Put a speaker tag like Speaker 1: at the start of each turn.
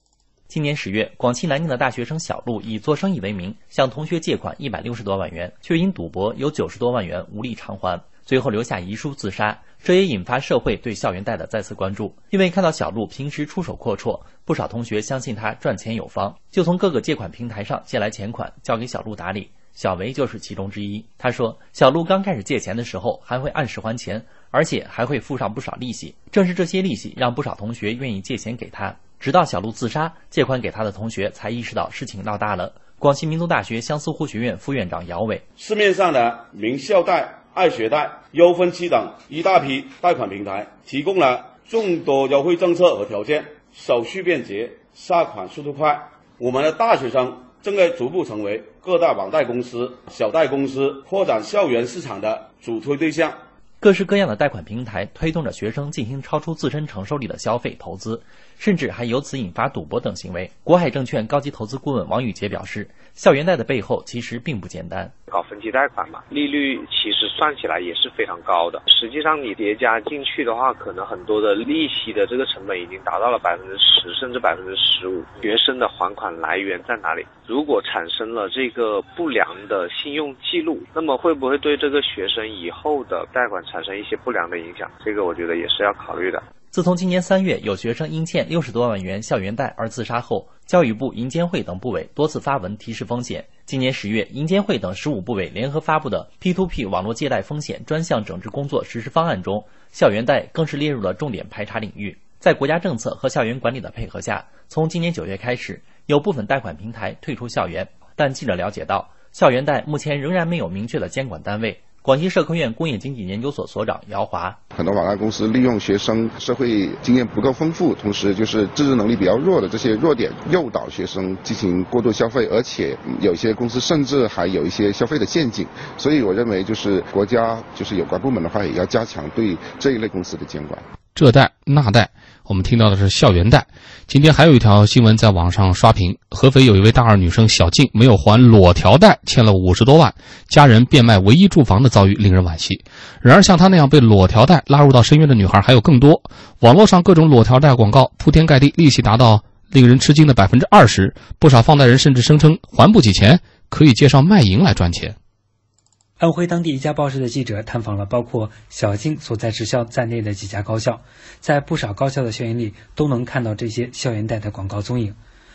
Speaker 1: 今年十月，广西南宁的大学生小陆以做生意为名，向同学借款一百六十多万元，却因赌博有九十多万元无力偿还。最后留下遗书自杀，这也引发社会对校园贷的再次关注。因为看到小陆平时出手阔绰，不少同学相信他赚钱有方，就从各个借款平台上借来钱款，交给小陆打理。小维就是其中之一。他说，小陆刚开始借钱的时候，还会按时还钱，而且还会付上不少利息。正是这些利息，让不少同学愿意借钱给他。直到小陆自杀，借款给他的同学才意识到事情闹大了。广西民族大学相思湖学院副院长姚伟：
Speaker 2: 市面上的名校贷。爱学贷、优分期等一大批贷款平台，提供了众多优惠政策和条件，手续便捷，下款速度快。我们的大学生正在逐步成为各大网贷公司、小贷公司扩展校园市场的主推对象。
Speaker 1: 各式各样的贷款平台推动着学生进行超出自身承受力的消费投资。甚至还由此引发赌博等行为。国海证券高级投资顾问王宇杰表示，校园贷的背后其实并不简单。
Speaker 3: 搞分期贷款嘛，利率其实算起来也是非常高的。实际上你叠加进去的话，可能很多的利息的这个成本已经达到了百分之十甚至百分之十五。学生的还款来源在哪里？如果产生了这个不良的信用记录，那么会不会对这个学生以后的贷款产生一些不良的影响？这个我觉得也是要考虑的。
Speaker 1: 自从今年三月有学生因欠六十多万元校园贷而自杀后，教育部、银监会等部委多次发文提示风险。今年十月，银监会等十五部委联合发布的 P2P 网络借贷风险专项整治工作实施方案中，校园贷更是列入了重点排查领域。在国家政策和校园管理的配合下，从今年九月开始，有部分贷款平台退出校园。但记者了解到，校园贷目前仍然没有明确的监管单位。广西社科院工业经济研究所所长姚华：
Speaker 4: 很多网贷公司利用学生社会经验不够丰富，同时就是自制能力比较弱的这些弱点，诱导学生进行过度消费，而且有些公司甚至还有一些消费的陷阱。所以我认为，就是国家就是有关部门的话，也要加强对这一类公司的监管。
Speaker 5: 这贷那贷。我们听到的是校园贷。今天还有一条新闻在网上刷屏：合肥有一位大二女生小静没有还裸条贷，欠了五十多万，家人变卖唯一住房的遭遇令人惋惜。然而，像她那样被裸条贷拉入到深渊的女孩还有更多。网络上各种裸条贷广告铺天盖地，利息达到令人吃惊的百分之二十。不少放贷人甚至声称还不起钱，可以介绍卖淫来赚钱。
Speaker 6: 安徽当地一家报社的记者探访了包括小静所在职校在内的几家高校，在不少高校的校园里都能看到这些校园贷的广告踪影，